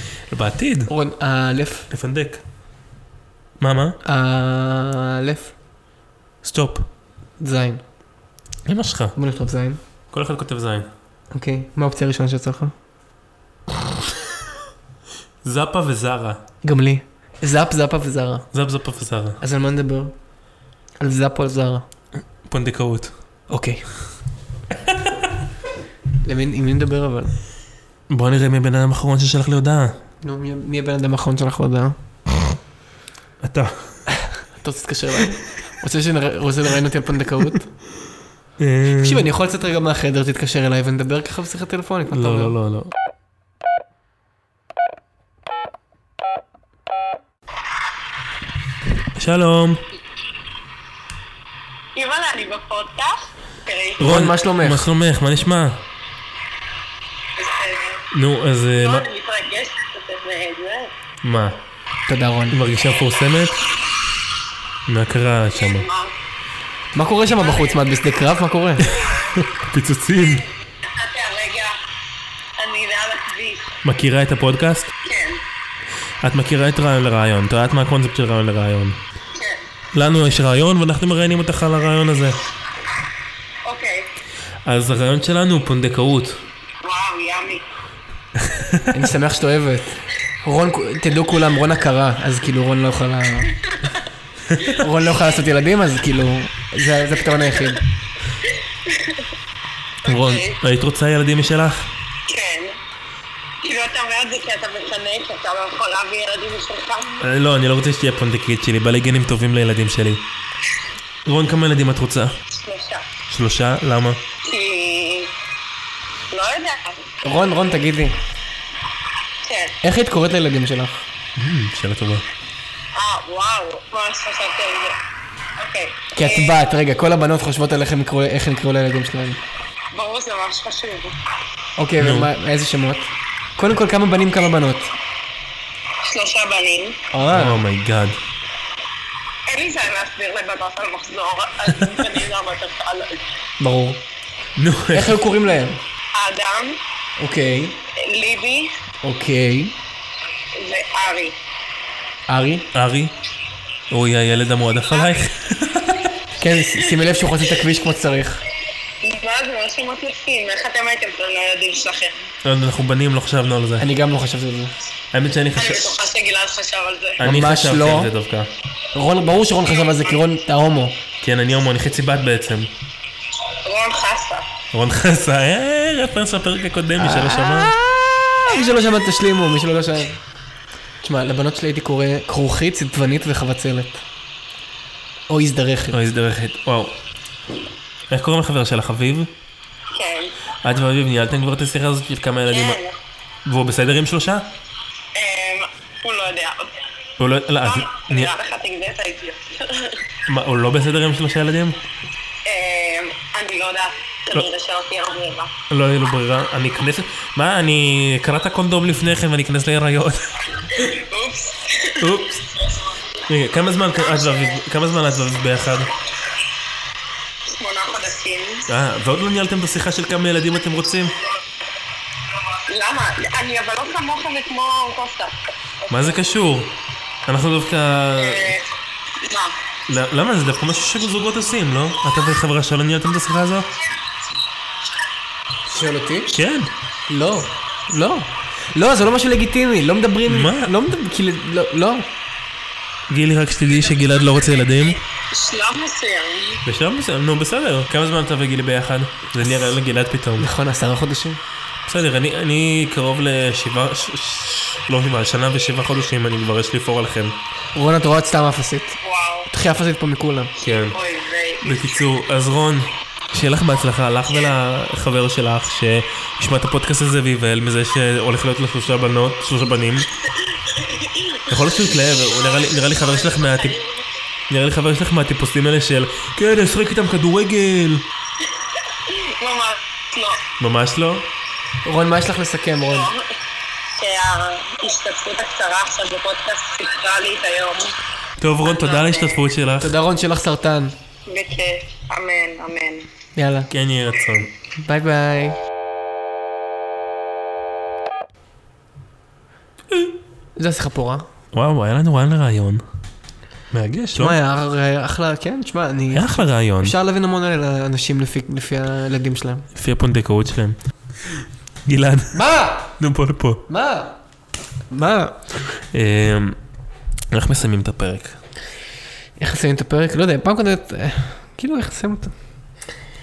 בעתיד, רון, אה, א', לפנדק. מה, מה? א', סטופ. אה, זין. אמא שלך. בוא נכתוב זין. כל אחד כותב זין. אוקיי, מה האופציה הראשונה שיצא לך? זאפה וזרה. גם לי. זאפ, זאפה וזרה. זאפ זאפה וזרה. אז על מה נדבר? על זאפ או על זרה? פונדקאות. אוקיי. למי- עם מי נדבר אבל? בוא נראה מי הבן אדם האחרון ששלח לי הודעה. נו, מי- מי הבן אדם האחרון שלך אה? הודעה? אתה. אתה רוצה להתקשר אליי? רוצה שנרא- רוצה לראיין אותי על פונדקאות? אה, תקשיב, אני יכול לצאת רגע מהחדר, תתקשר אליי ונדבר ככה בשיחה טלפונית. מה אתה לא, אומר? לא, לא, לא. שלום. אימא'לה, אני בפודקאסט? תראי, רון, מה שלומך? מה שלומך? מה נשמע? בסדר. נו, אז אה, לא, מה- אני מתרגשת, אתם, אה, זה. לא, מה? תודה רון. היא מרגישה מפורסמת? מה קרה שם? לא. מה? מה קורה שם בחוץ? מה, את בשדה קרב? מה קורה? פיצוצים. אתה רגע, אני ליד הכביש. מכירה את הפודקאסט? כן, את מכירה את רעיון לרעיון, את יודעת מה הקונספט של רעיון לרעיון. כן. לנו יש רעיון ואנחנו מראיינים אותך על הרעיון הזה. אוקיי. אז הרעיון שלנו הוא פונדקאות. וואו, ימי. אני שמח שאת אוהבת. רון, תדעו כולם, רון הכרה, אז כאילו רון לא יכולה... רון לא יכולה לעשות ילדים, אז כאילו, זה זה הפתרון היחיד. רון, אוקיי. היית רוצה ילדים משלך? כן. כאילו, אתה אומר את זה כי אתה משנה, כי אתה לא יכול להביא ילדים משלך. אה, לא, אני לא רוצה שתהיה פונדקאית שלי, בעלי גנים טובים לילדים שלי. רון, כמה ילדים את רוצה? שלושה. שלושה? למה? כי... לא יודעת. רון, רון, תגידי, כן. איך היית קוראת לילדים שלך? Mm, שאלה טובה. אה, וואו. ממש חשבתי על זה. אוקיי. כי את אה, בת, רגע, כל הבנות חושבות על איך הם יקראו- איך הם יקראו לילדים שלהם. ברור, זה ממש חשוב. אוקיי, ומה- איזה שמות? קודם כל, כמה בנים, כמה בנות. שלושה בנים. Oh אה, אומייגאד. אין לי זמן להסביר לבנות על מחזור, אז לא בנים זה הרבה יותר קל. ברור. נו, איך היו קוראים להם? אדם, אוקיי, ליבי אוקיי. וארי. ארי? ארי? אוי, הילד אה. המועדף עלייך? כן, ש- שימי לב שהוא חוצה את הכביש כמו שצריך. מה זה, מה שמות יפים? איך אתם הייתם קוראים לילדים שלכם? לא, אנחנו בנים, לא חשבנו על זה. אני גם לא חשבתי על זה. האמת שאני אני חשב- בטוחה שגלעד חשב על זה. אני ממש חשבתי לא. על זה דווקא. רון, ברור שרון חשב על זה, כי רון, אתה הומו. כן, אני הומו, אני חצי בת בעצם. רון חסה. רון חסה, אה, רפרנס לפרק הקודם, מי אה. שלא שמע. מי שלא שמע תשלימו, מי שלא לא שמע. תשמע, לבנות שלי הייתי קורא כרוכית, צדפנית וחבצלת. או הזדרכת. אוי, איזה דרכת, וואו. איך קוראים לחבר שלך, אביב? כן. את ואביב ניהלתם כבר את השיחה הזאת של כמה ילדים? כן. והוא בסדר עם שלושה? אמ, הוא לא יודע. הוא לא, לא, אז נראה נראה- לך תגבה את האידיוט. מה, הוא לא בסדר עם שלושה ילדים? אמ, אני לא יודעת. כנראה שלא תהיה לו ברירה. לא, אין לו ברירה, אני אכנס... מה, אני אקרע את הקונדום לפני כן ואני אכנס להיריון. אופס. אופס. רגע, כמה זמן את ואביב- כמה זמן את ואביב ביחד? שמונה חודשים. אה, ועוד לא ניהלתם את השיחה של כמה ילדים אתם רוצים? למה? אני אבל לא כמוך וכמו קוסטה. מה זה קשור? אנחנו דווקא... אה, מה? ל- למה? זה דווקא משהו שזוגות עושים, לא? אתה וחברה שלא ניהלתם את השיחה הזו? שואל אותי? כן. לא. לא. לא, זה לא משהו לגיטימי, לא מדברים... מה? לא מדברים, כאילו, לא, לא. גילי, רק שתדעי שגלעד לא רוצה ילדים. שלב מסוים. בשלב מסוים, נו בסדר. כמה זמן אתה וגילי ביחד? זה נהיה רעיון לגלעד פתאום. נכון, עשרה חודשים? בסדר, אני, אני קרוב לשבעה, ש, ש, לא שבעה, שנה ושבעה חודשים, אני כבר יש לי פור עליכם. רון, את רואה את סתם אפסית. וואו. הכי אפסית פה מכולם. כן. אוי ויי. בקיצור, אז רון, שיהיה לך בהצלחה, לך ולחבר שלך שישמע את הפודקאסט הזה וייבהל מזה שהולך להיות לו שלושה בנות, שלושה בנים. יכול להיות שהוא יתלהב, הוא נראה לי, נראה לי חבר שלך מהטיפ... נראה לי חבר שלך מהטיפוסים האלה של כן, אני אשחק איתם כדורגל. ממש לא. ממש לא. רון, מה יש לך לסכם, רון? שההשתתפות הקצרה עכשיו בפודקאסט סיפרה לי את היום. טוב רון, תודה על ההשתתפות שלך. תודה, רון, שלך סרטן. בכיף. אמן, אמן. יאללה. כן יהיה רצון. ביי ביי. זה השיחה פורה. וואו, היה לנו רעיון לרעיון. מרגש, לא? מה היה הר- אחלה, כן, תשמע, אני... היה אחלה רעיון, אפשר להבין המון על אנשים לפי, לפי הילדים שלהם. לפי הפונדקאות שלהם. גלעד, מה? נו בוא לפה. מה? מה? אמ, איך מסיימים את הפרק? איך נסיים את הפרק? לא יודע, פעם קודמת, אה, כאילו איך נסיים אותו?